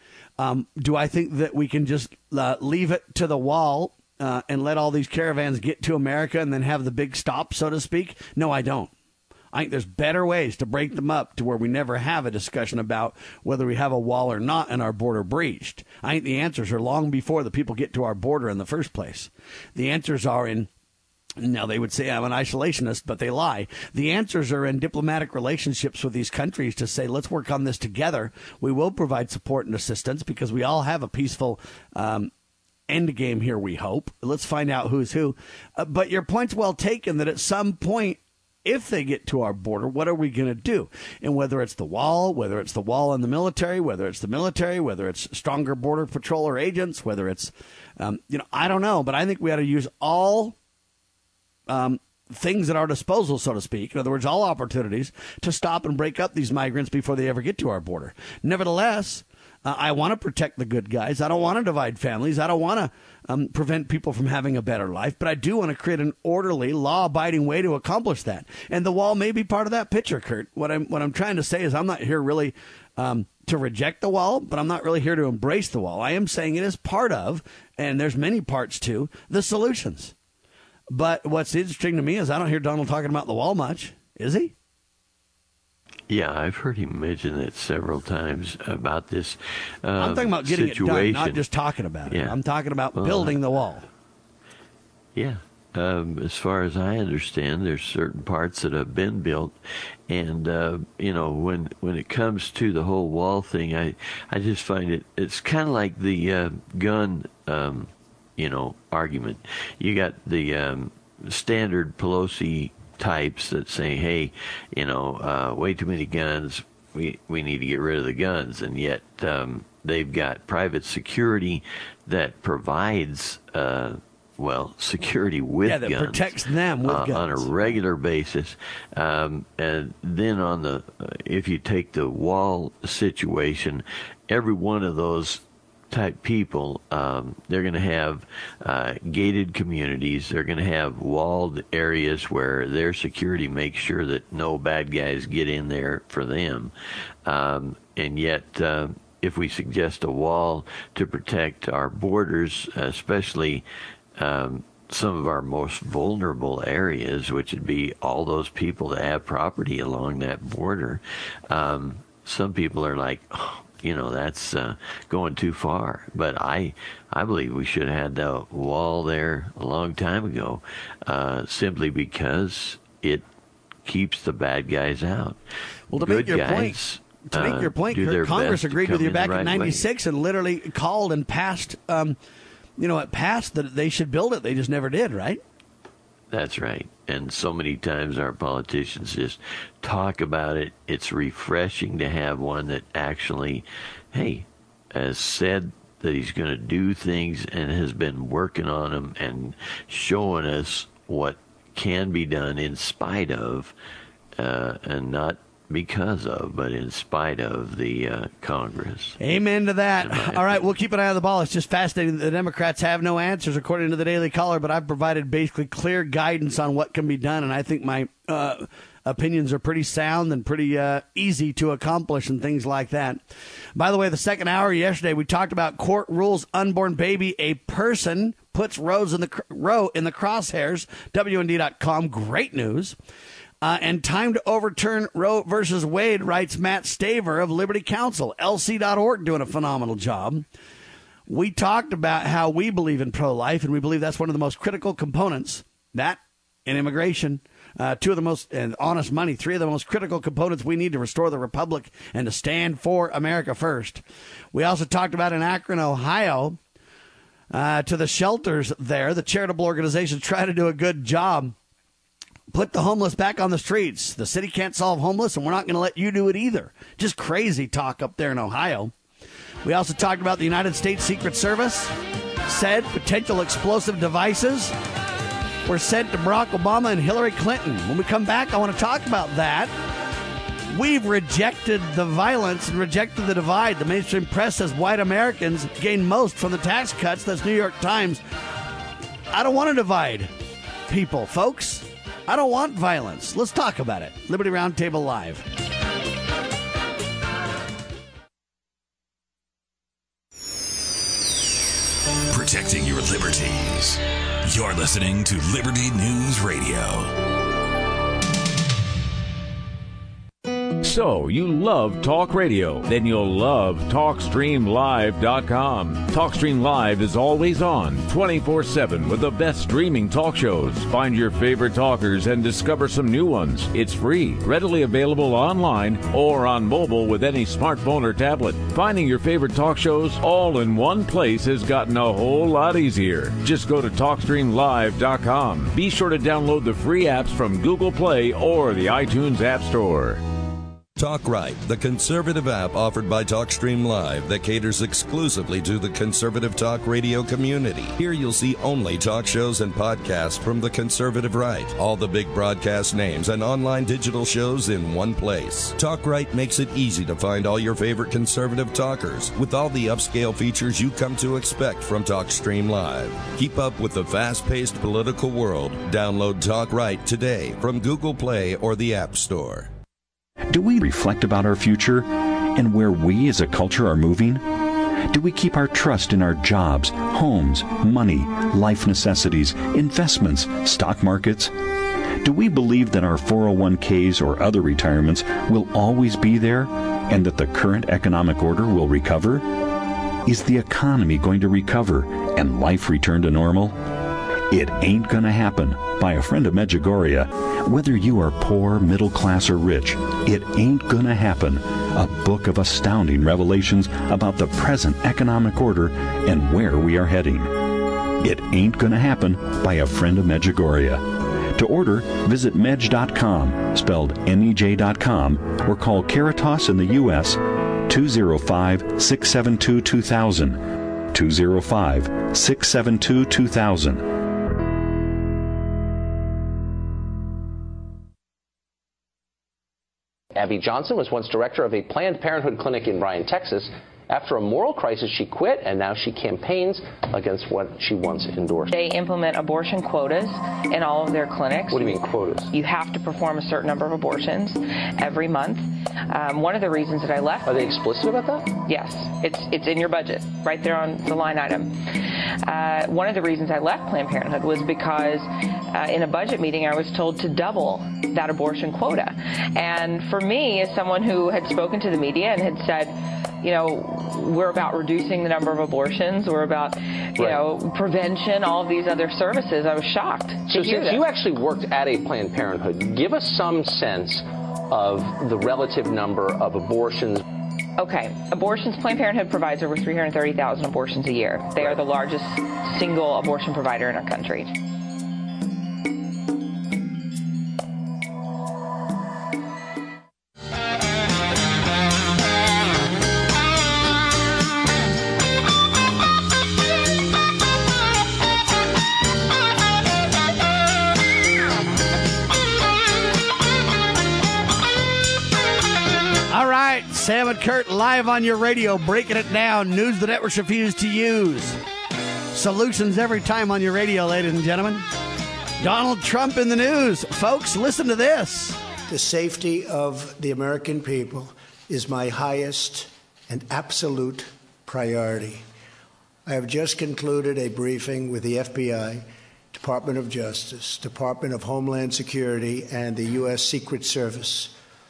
Um, do I think that we can just uh, leave it to the wall uh, and let all these caravans get to America and then have the big stop, so to speak? No, I don't. I think there's better ways to break them up to where we never have a discussion about whether we have a wall or not and our border breached. I think the answers are long before the people get to our border in the first place. The answers are in now, they would say I'm an isolationist, but they lie. The answers are in diplomatic relationships with these countries to say, let's work on this together. We will provide support and assistance because we all have a peaceful um, end game here, we hope. Let's find out who's who. Uh, but your point's well taken that at some point, if they get to our border, what are we going to do? And whether it's the wall, whether it's the wall and the military, whether it's the military, whether it's stronger border patrol or agents, whether it's, um, you know, I don't know, but I think we ought to use all um, things at our disposal, so to speak. In other words, all opportunities to stop and break up these migrants before they ever get to our border. Nevertheless, uh, I want to protect the good guys. I don't want to divide families. I don't want to um, prevent people from having a better life, but I do want to create an orderly, law-abiding way to accomplish that. And the wall may be part of that picture, Kurt. What I'm what I'm trying to say is I'm not here really um, to reject the wall, but I'm not really here to embrace the wall. I am saying it is part of, and there's many parts to the solutions. But what's interesting to me is I don't hear Donald talking about the wall much. Is he? Yeah, I've heard him mention it several times about this. Uh, I'm talking about getting situation. it done, not just talking about it. Yeah. I'm talking about Well, building the wall. Yeah. Um, as far as I understand, there's certain parts that have been built, and uh, you know when when it comes to the whole wall thing, I I just find it it's kind of like the uh, gun um, you know argument. You got the um, standard Pelosi types that say, hey, you know, uh, way too many guns. We we need to get rid of the guns, and yet um, they've got private security that provides. Uh, well, security with Yeah, that guns protects them with uh, on a regular basis, um, and then on the uh, if you take the wall situation, every one of those type people, um, they're going to have uh, gated communities. They're going to have walled areas where their security makes sure that no bad guys get in there for them. Um, and yet, uh, if we suggest a wall to protect our borders, especially um, some of our most vulnerable areas, which would be all those people that have property along that border, um, some people are like, oh, you know, that's uh, going too far. But I, I believe we should have had the wall there a long time ago, uh, simply because it keeps the bad guys out. Well, to Good make your guys, point, to uh, make your point, do Kurt, Congress agreed with you back in right '96 and literally called and passed. Um, you know, it passed that they should build it. They just never did, right? That's right. And so many times our politicians just talk about it. It's refreshing to have one that actually, hey, has said that he's going to do things and has been working on them and showing us what can be done in spite of, uh, and not because of, but in spite of the uh, Congress. Amen to that. All right, we'll keep an eye on the ball. It's just fascinating that the Democrats have no answers, according to the Daily Caller, but I've provided basically clear guidance on what can be done, and I think my uh, opinions are pretty sound and pretty uh, easy to accomplish and things like that. By the way, the second hour yesterday, we talked about court rules unborn baby, a person puts Rose in the cr- Roe in the crosshairs. WND.com. Great news. Uh, and time to overturn Roe versus Wade, writes Matt Staver of Liberty Counsel. LC.org doing a phenomenal job. We talked about how we believe in pro life, and we believe that's one of the most critical components. That and immigration, uh, two of the most, and honest money, three of the most critical components we need to restore the republic and to stand for America first. We also talked about in Akron, Ohio, uh, to the shelters there. The charitable organizations try to do a good job put the homeless back on the streets. The city can't solve homeless, and we're not going to let you do it either. Just crazy talk up there in Ohio. We also talked about the United States Secret Service said potential explosive devices were sent to Barack Obama and Hillary Clinton. When we come back, I want to talk about that. We've rejected the violence and rejected the divide. The mainstream press says white Americans gain most from the tax cuts. That's New York Times. I don't want to divide people, folks. I don't want violence. Let's talk about it. Liberty Roundtable Live. Protecting your liberties. You're listening to Liberty News Radio. So, you love talk radio? Then you'll love TalkStreamLive.com. TalkStream Live is always on, 24 7, with the best streaming talk shows. Find your favorite talkers and discover some new ones. It's free, readily available online or on mobile with any smartphone or tablet. Finding your favorite talk shows all in one place has gotten a whole lot easier. Just go to TalkStreamLive.com. Be sure to download the free apps from Google Play or the iTunes App Store. Talk Right, the conservative app offered by TalkStream Live that caters exclusively to the conservative talk radio community. Here you'll see only talk shows and podcasts from the conservative right, all the big broadcast names and online digital shows in one place. Talk Right makes it easy to find all your favorite conservative talkers with all the upscale features you come to expect from TalkStream Live. Keep up with the fast-paced political world. Download Talk Right today from Google Play or the App Store. Do we reflect about our future and where we as a culture are moving? Do we keep our trust in our jobs, homes, money, life necessities, investments, stock markets? Do we believe that our 401ks or other retirements will always be there and that the current economic order will recover? Is the economy going to recover and life return to normal? It Ain't Gonna Happen by a friend of Medjugorje. Whether you are poor, middle class, or rich, It Ain't Gonna Happen, a book of astounding revelations about the present economic order and where we are heading. It Ain't Gonna Happen by a friend of Medjugorje. To order, visit mej.com, spelled M-E-J.com, or call Caritas in the U.S. 205-672-2000. 205-672-2000. Abby Johnson was once director of a Planned Parenthood clinic in Bryan, Texas. After a moral crisis, she quit, and now she campaigns against what she once endorsed. They implement abortion quotas in all of their clinics. What do you mean quotas? You have to perform a certain number of abortions every month. Um, one of the reasons that I left. Are they explicit about that? Yes, it's it's in your budget, right there on the line item. Uh, one of the reasons I left Planned Parenthood was because uh, in a budget meeting I was told to double that abortion quota, and for me, as someone who had spoken to the media and had said you know, we're about reducing the number of abortions. We're about, you right. know, prevention, all of these other services. I was shocked. So since you actually worked at a Planned Parenthood, give us some sense of the relative number of abortions. Okay, abortions, Planned Parenthood provides over 330,000 abortions a year. They are the largest single abortion provider in our country. Live on your radio, breaking it down. News the networks refuse to use. Solutions every time on your radio, ladies and gentlemen. Donald Trump in the news. Folks, listen to this. The safety of the American people is my highest and absolute priority. I have just concluded a briefing with the FBI, Department of Justice, Department of Homeland Security, and the U.S. Secret Service.